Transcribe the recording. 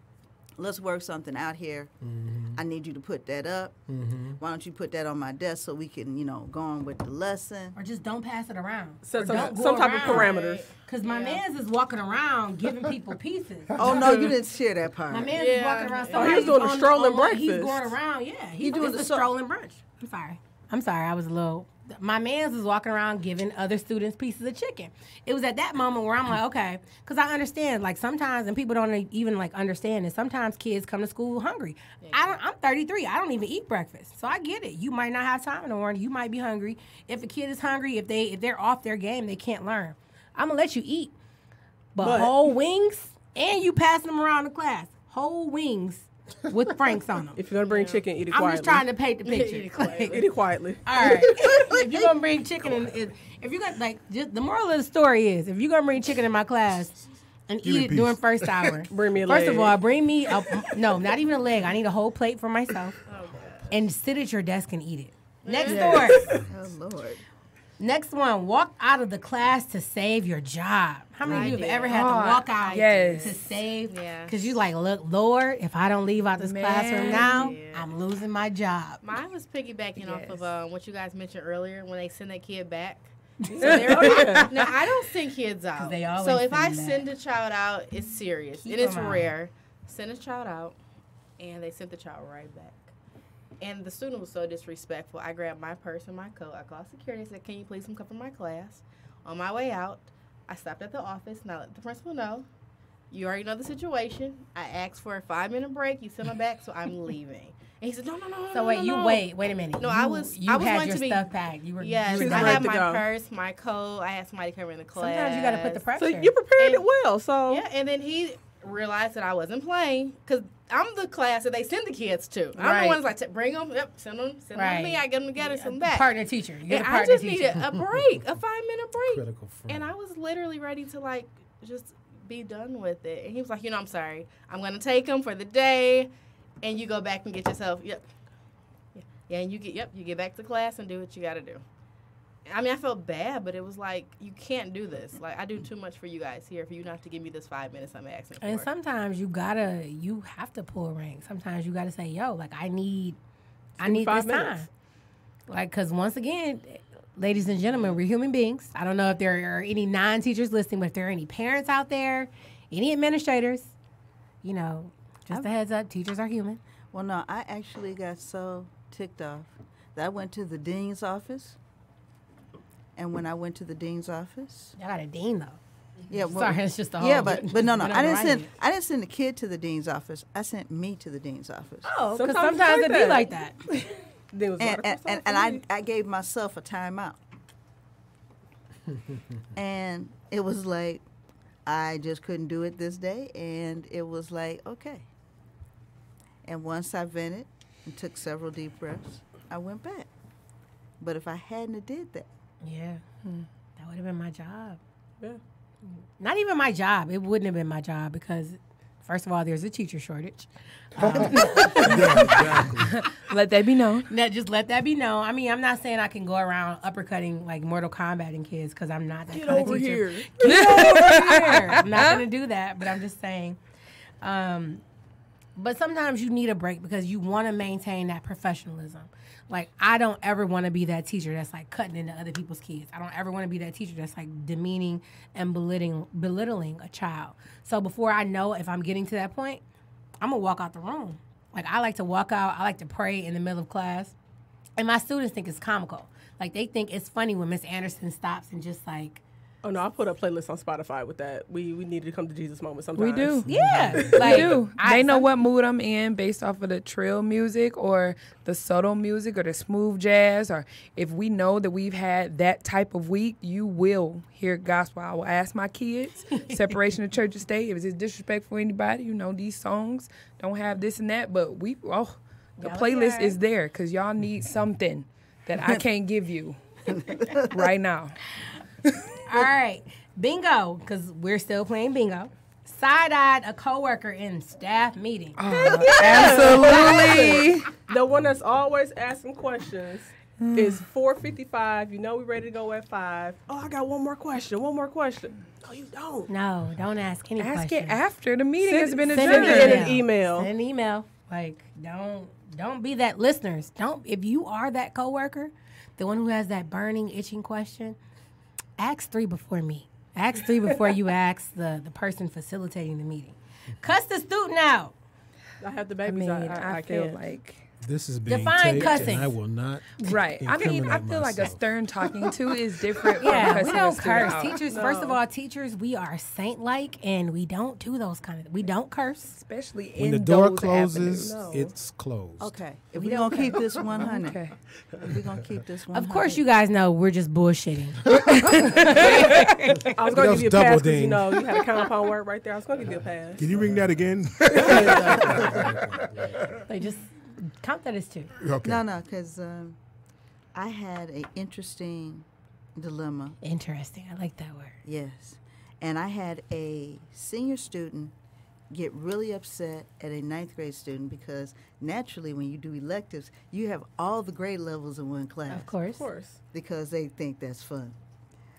let's work something out here. Mm-hmm. I need you to put that up. Mm-hmm. Why don't you put that on my desk so we can, you know, go on with the lesson? Or just don't pass it around. Set Or some, some type of parameters. Because my man's is walking around giving people pieces. Oh no, you didn't share that part. My man's is walking around. Oh, he's doing a strolling on one- He's going around, yeah. He's doing doing the the strolling brunch. I'm sorry. I'm sorry. I was a little. My man's is walking around giving other students pieces of chicken. It was at that moment where I'm like, okay, because I understand. Like sometimes, and people don't even like understand. And sometimes kids come to school hungry. I don't. I'm 33. I don't even eat breakfast, so I get it. You might not have time in the morning. You might be hungry. If a kid is hungry, if they if they're off their game, they can't learn. I'm gonna let you eat. But, But- whole wings, and you passing them around the class. Whole wings with Franks on them. If you're gonna bring chicken, eat it quietly. I'm just trying to paint the picture. Eat it quietly. eat it quietly. All right. if you're gonna bring chicken, in, if, if you're gonna like, just the moral of the story is, if you're gonna bring chicken in my class and Give eat it piece. during first hour, Bring me a First of all, bring me a no, not even a leg. I need a whole plate for myself, oh, and sit at your desk and eat it. Next door. Oh Lord. Next one, walk out of the class to save your job. How many of you have did. ever had to Oh, walk out yes. to save? Yes. Because you like, look, Lord, if I don't leave out this classroom now, Yeah. I'm losing my job. Mine was piggybacking off of um, what you guys mentioned earlier when they send that kid back. So now I don't send kids out. so if I send send a child out, it's serious. Keep it is them out. rare. Send a child out, and they sent the child right back. And the student was so disrespectful. I grabbed my purse and my coat. I called security. and said, "Can you please come cover my class?" On my way out, I stopped at the office and I let the principal know. You already know the situation. I asked for a five minute break. You sent them back, so I'm leaving. And he said, no, no, no, no. So wait, no, you no. wait, wait a minute. No, You, I was- You I was had wanting your to be- stuff packed. You were. Yes, you were I ready. ready had to my go. purse, my coat. I had somebody come in the class. Sometimes you got to put the pressure. So you prepared And- it well. So Yeah, and then he realized that I wasn't playing because I'm the class that they send the kids to. I'm Right. the ones like to bring them, yep, send them, send them to me. I get them together, send them back. partner teacher. You're and the I just teacher. needed a break, a five minute break. Critical friend. And I was literally ready to like just be done with it. And he was like, you know, I'm sorry. I'm gonna take them for the day, and you go back and get yourself. Yep. Yeah. Yeah, and you get yep, you get back to class and do what you got to do. I mean, I felt bad, but it was like you can't do this. Like I do too much for you guys here for you not to give me this five minutes I'm asking for. And sometimes you gotta, you have to pull rank. Sometimes you gotta say, "Yo, like I need, I need this minutes. time." Like, cause once again, ladies and gentlemen, we're human beings. I don't know if there are any non-teachers listening, but if there are any parents out there, any administrators, you know, just a heads up, teachers are human. Well, no, I actually got so ticked off that I went to the dean's office. And when I went to the dean's office, Y'all got a dean though. yeah, well, Sorry, it's just a whole. yeah, but but no, no, I didn't send need. I didn't send the kid to the dean's office. I sent me to the dean's office. Oh, because Sometimes sometimes, it's it like be that. like that. then it was and and, and, and I. I gave myself a timeout. and it was like I just couldn't do it this day and it was like, okay. And once I vented and took several deep breaths, I went back. But if I hadn't have did that, Yeah, hmm. that would have been my job. Yeah. Not even my job. It wouldn't have been my job because, first of all, there's a teacher shortage. Let that be known. Now, just let that be known. I mean, I'm not saying I can go around uppercutting like Mortal Kombat in kids because I'm not that Get kind of over teacher. here. Get over here. I'm not going to do that, but I'm just saying. Um, but sometimes you need a break because you want to maintain that professionalism. Like I don't ever want to be that teacher that's like cutting into other people's kids. I don't ever want to be that teacher that's like demeaning and belittling belittling a child. So before I know if I'm getting to that point, I'm gonna walk out the room. Like I like to walk out. I like to pray in the middle of class, and my students think it's comical. Like they think it's funny when Miss Anderson stops and just like, Oh no, I put a playlist on Spotify with that. We we needed to come to Jesus moment sometimes. We do. yeah, They like do. I- they know what mood I'm in based off of the trill music or the subtle music or the smooth jazz. Or if we know that we've had that type of week, you will hear gospel. I will ask my kids, separation of church and state. If it's disrespectful for anybody, you know, these songs don't have this and that. But we, oh, the Y'all playlist heard. is there because y'all need something that I can't give you right now. All right, bingo, because we're still playing bingo. Side eyed a coworker in staff meeting. Ah, absolutely. The one that's always asking questions is 455. You know we're ready to go at five. Oh, I got one more question. One more question. No, you don't. No, don't ask any Ask questions. it after the meeting has been Send adjourned. it in an email. Send an email. Like, don't don't be that listeners. Don't if you are that coworker, the one who has that burning, itching question, ask three before me. Ask three before you ask the the person facilitating the meeting. Cuss the student out. I have the I babies. mean, I, I, I, I feel can't. like This is being Define taped, cussing. and I will not. right. I mean, I incriminate feel like a stern talking to is different. Yeah, we cussing a don't curse. out. Teachers, first of all, teachers, we are saint like and we don't do those kind of we don't curse. especially When in the door those closes, avenues. it's closed. okay, if We we're don't gonna keep this 100, Okay. if we're gonna keep this 100, Of course you guys know we're just bullshitting. I was going to give you a pass because you know you had a compound word right there. I was going to give you a pass. Can you ring that again? They just count that as two. okay. No, no, because um, I had an interesting dilemma. Interesting. I like that word. Yes. And I had a senior student get really upset at a ninth grade student because naturally, when you do electives, you have all the grade levels in one class Of course. Of course. because they think that's fun.